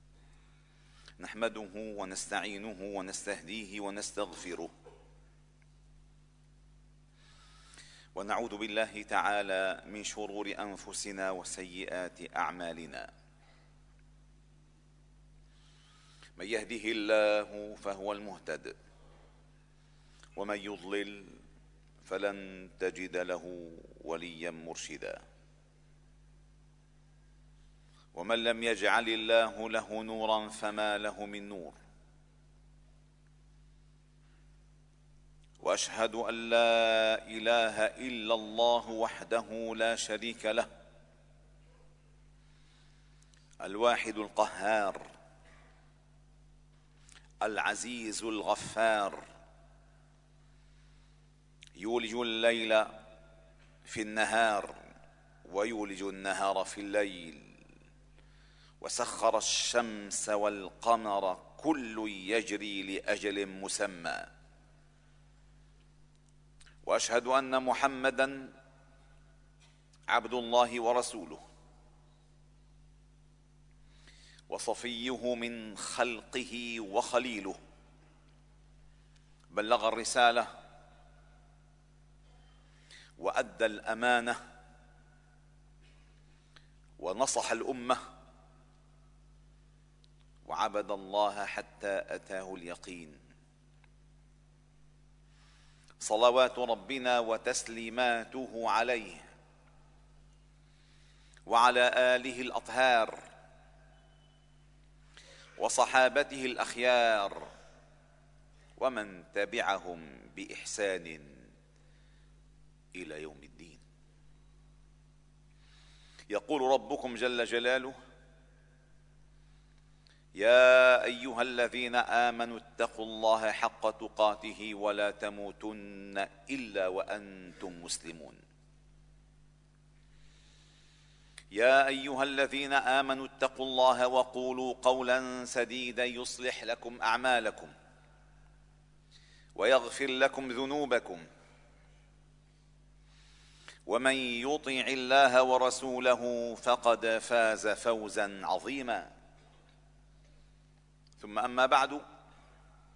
نحمده ونستعينه ونستهديه ونستغفره ونعوذ بالله تعالى من شرور أنفسنا وسيئات أعمالنا. من يهده الله فهو المهتد ومن يضلل فلن تجد له وليا مرشدا. ومن لم يجعل الله له نورا فما له من نور. وأشهد أن لا إله إلا الله وحده لا شريك له الواحد القهار العزيز الغفار. يولج الليل في النهار ويولج النهار في الليل. وسخر الشمس والقمر كل يجري لأجل مسمى. وأشهد أن محمدا عبد الله ورسوله. وصفيه من خلقه وخليله. بلغ الرسالة. وأدى الأمانة. ونصح الأمة. وعبد الله حتى أتاه اليقين. صلوات ربنا وتسليماته عليه وعلى آله الأطهار وصحابته الأخيار ومن تبعهم بإحسان إلى يوم الدين. يقول ربكم جل جلاله يا أيها الذين آمنوا اتقوا الله حق تقاته ولا تموتن إلا وأنتم مسلمون. يا أيها الذين آمنوا اتقوا الله وقولوا قولا سديدا يصلح لكم أعمالكم ويغفر لكم ذنوبكم. ومن يطع الله ورسوله فقد فاز فوزا عظيما. ثم أما بعد